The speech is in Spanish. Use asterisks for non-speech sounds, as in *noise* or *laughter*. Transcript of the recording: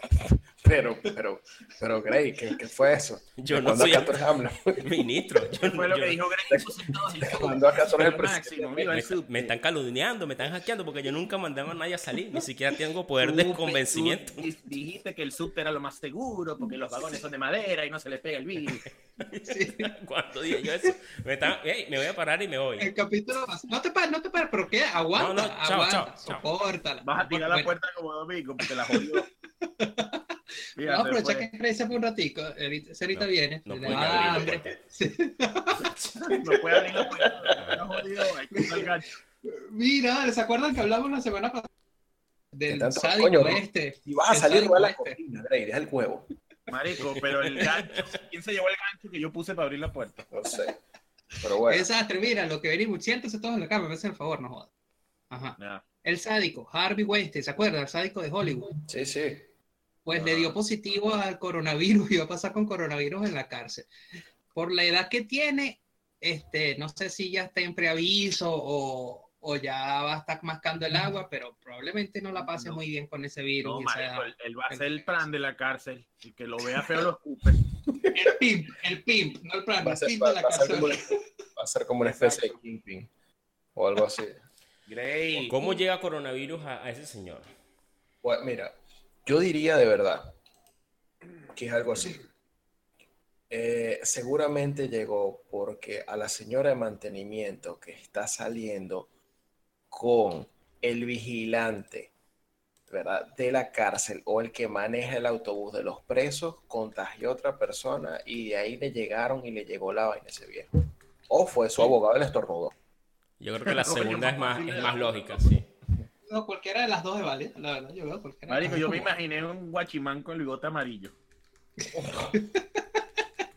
Pero, pero, pero, Grey, ¿qué, qué fue eso? Yo ¿De no soy AMLO? ministro. Yo, Fue lo yo- que dijo Greg. puso todos en ¿De su- cuándo acá el presidente? máximo, me, me- están calumniando, me están hackeando porque yo nunca mandaba a nadie a salir, ni siquiera tengo poder Tú, de convencimiento. tú dijiste que el subte era lo más seguro porque los vagones son de madera y no se les pega el virus. *laughs* Sí. Cuando dije yo eso, me, están- ey, me voy a parar y me voy. El capítulo No te pares, no te pares, pero ¿qué? Aguanta, No, no, chao, aguanta, chao, chao. sopórtala. Vas a tirar la puerta como domingo porque la jodió. *laughs* Vamos a aprovechar Fíjate, que se fue un ratico. Ahorita, ahorita No, viene. no puede va a dar abrir la. *laughs* Sí. no puede abrir la puerta. La jodió, hay que usar el gancho. Mira, ¿se acuerdan que hablamos la semana pasada? ¿Qué Del sádico Coño, este. Si vas a salir, va a la este. cocina, Grey, deja el huevo. Marico, pero el gancho, ¿quién se llevó el gancho que yo puse para abrir la puerta? No sé. Pero bueno. Desastre, mira, lo que venimos, siéntese todos en la cama, me hacen el favor, no jodas. Ajá. El sádico, Harvey Weinstein, ¿se acuerdan? El sádico de Hollywood. Sí, sí. Pues le dio positivo al coronavirus *laughs* y va a pasar con coronavirus en la cárcel. Por la edad que tiene, este, no sé si ya está en preaviso o, o ya va a estar mascando el agua, pero probablemente no la pase No. muy bien con ese virus. No, marico, él, va a ser el plan de la cárcel. El que lo vea feo lo *laughs* escupe. El pimp, el pimp, no el plan, Va a el ser, pimp va- de la va cárcel. como, una, va a ser como una especie de kingpin o algo así. Grey. ¿Cómo llega coronavirus a, a ese señor? Pues mira, yo diría de verdad que es algo así. Eh, seguramente llegó porque a la señora de mantenimiento que está saliendo con el vigilante, ¿verdad? De la cárcel o el que maneja el autobús de los presos, contagió a otra persona y de ahí le llegaron y le llegó la vaina ese viejo. O fue su abogado el estornudo. Yo creo que la *laughs* segunda es más es más lógica, sí. *laughs* No, cualquiera de las dos es válida, la verdad, yo veo cualquiera. de las Marico, dos yo me imaginé un guachimán con el bigote amarillo. *laughs*